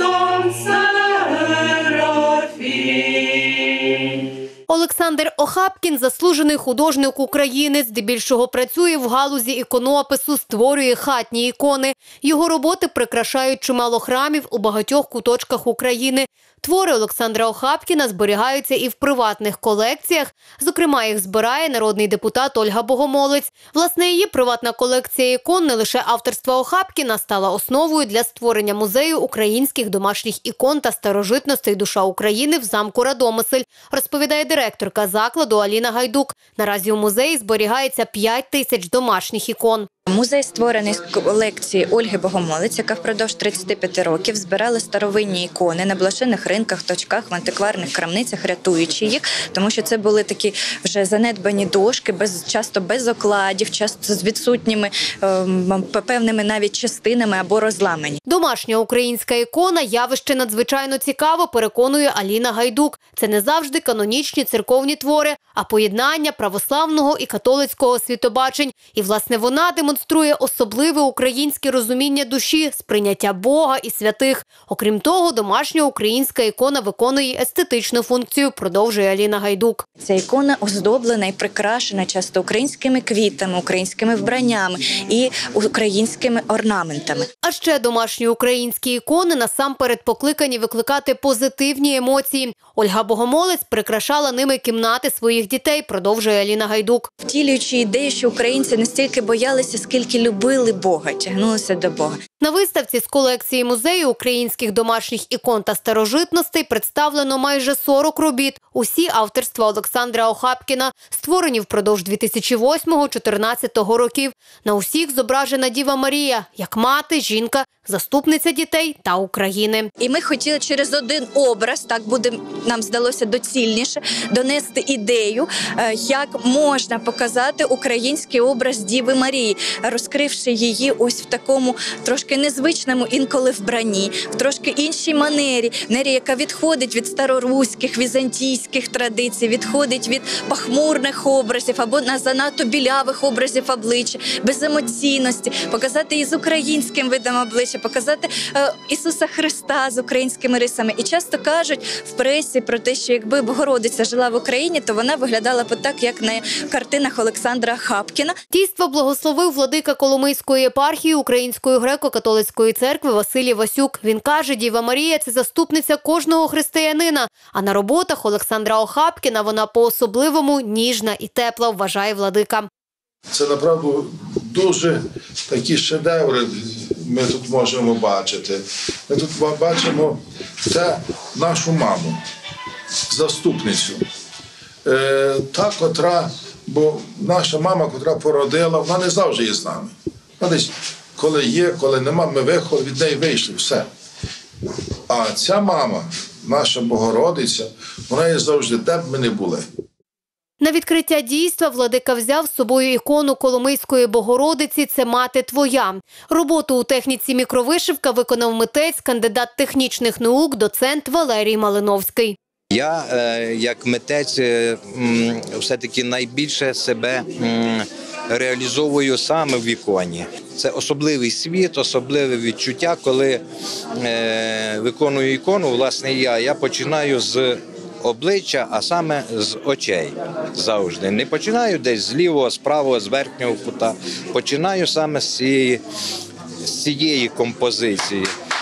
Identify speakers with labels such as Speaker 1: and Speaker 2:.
Speaker 1: Олександр Охапкін заслужений художник України. Здебільшого працює в галузі іконопису, створює хатні ікони. Його роботи прикрашають чимало храмів у багатьох куточках України. Твори Олександра Охапкіна зберігаються і в приватних колекціях. Зокрема, їх збирає народний депутат Ольга Богомолець. Власне, її приватна колекція ікон не лише авторства Охапкіна стала основою для створення музею українських домашніх ікон та старожитностей душа України в замку Радомисель, розповідає директорка закладу Аліна Гайдук. Наразі у музеї зберігається 5 тисяч домашніх ікон.
Speaker 2: Музей створений з колекції Ольги Богомолець, яка впродовж 35 років збирала старовинні ікони на блошиних ринках, точках, в антикварних крамницях, рятуючи їх, тому що це були такі вже занедбані дошки, без часто без окладів, часто з відсутніми ем, певними навіть частинами або розламані.
Speaker 1: Домашня українська ікона явище надзвичайно цікаво, переконує Аліна Гайдук. Це не завжди канонічні церковні твори, а поєднання православного і католицького світобачень. І власне вона демонструє особливе українське розуміння душі, сприйняття Бога і святих. Окрім того, домашня українська ікона виконує естетичну функцію, продовжує Аліна Гайдук.
Speaker 2: Ця ікона оздоблена і прикрашена часто українськими квітами, українськими вбраннями і українськими орнаментами.
Speaker 1: А ще домашні українські ікони насамперед покликані викликати позитивні емоції. Ольга Богомолець прикрашала ними кімнати своїх дітей, продовжує Аліна Гайдук.
Speaker 2: Втілюючи ідею, що українці не стільки боялися, скільки любили Бога, тягнулися до Бога.
Speaker 1: На виставці з колекції музею українських домашніх ікон та старожитностей представлено майже 40 робіт. Усі авторства Олександра Охапкіна, створені впродовж 2008-2014 років. На усіх зображена Діва Марія як мати, жінка, заступниця дітей та України.
Speaker 2: І ми хотіли через один образ, так буде нам здалося доцільніше, донести ідею, е, як можна показати український образ Діви Марії, розкривши її ось в такому трошки незвичному інколи вбранні, в трошки іншій манері, манері, яка відходить від староруських, візантійських традицій, відходить від пахмурних образів або на занадто білявих образів обличчя, без емоційності, показати її з українським видом обличчя, показати е, Ісуса Христа з українськими рисами. І часто кажуть в пресі про те, що якби Богородиця жила в Україні, то вона виглядала б так, як на картинах Олександра Хапкіна.
Speaker 1: Дійство благословив владика Коломийської єпархії Української греко-католицької церкви Василій Васюк. Він каже, Діва Марія це заступниця кожного християнина. А на роботах Олександра Охапкіна вона по-особливому ніжна і тепла, вважає владика.
Speaker 3: Це направду дуже такі шедеври ми тут можемо бачити. Ми тут бачимо це нашу маму, заступницю. Е, та, котра, бо наша мама, котра породила, вона не завжди є з нами. Вона десь, коли є, коли нема, ми виходили, від неї вийшли, все. А ця мама, наша Богородиця, вона є завжди, де б ми не були.
Speaker 1: На відкриття дійства владика взяв з собою ікону Коломийської Богородиці Це мати твоя. Роботу у техніці мікровишивка виконав митець, кандидат технічних наук, доцент Валерій Малиновський.
Speaker 4: Я е, як митець е, все-таки найбільше себе реалізовую саме в іконі. Це особливий світ, особливе відчуття, коли е, виконую ікону, власне, я, я починаю з обличчя, а саме з очей завжди. Не починаю десь з лівого, з правого, з верхнього кута. Починаю саме з цієї, з цієї композиції.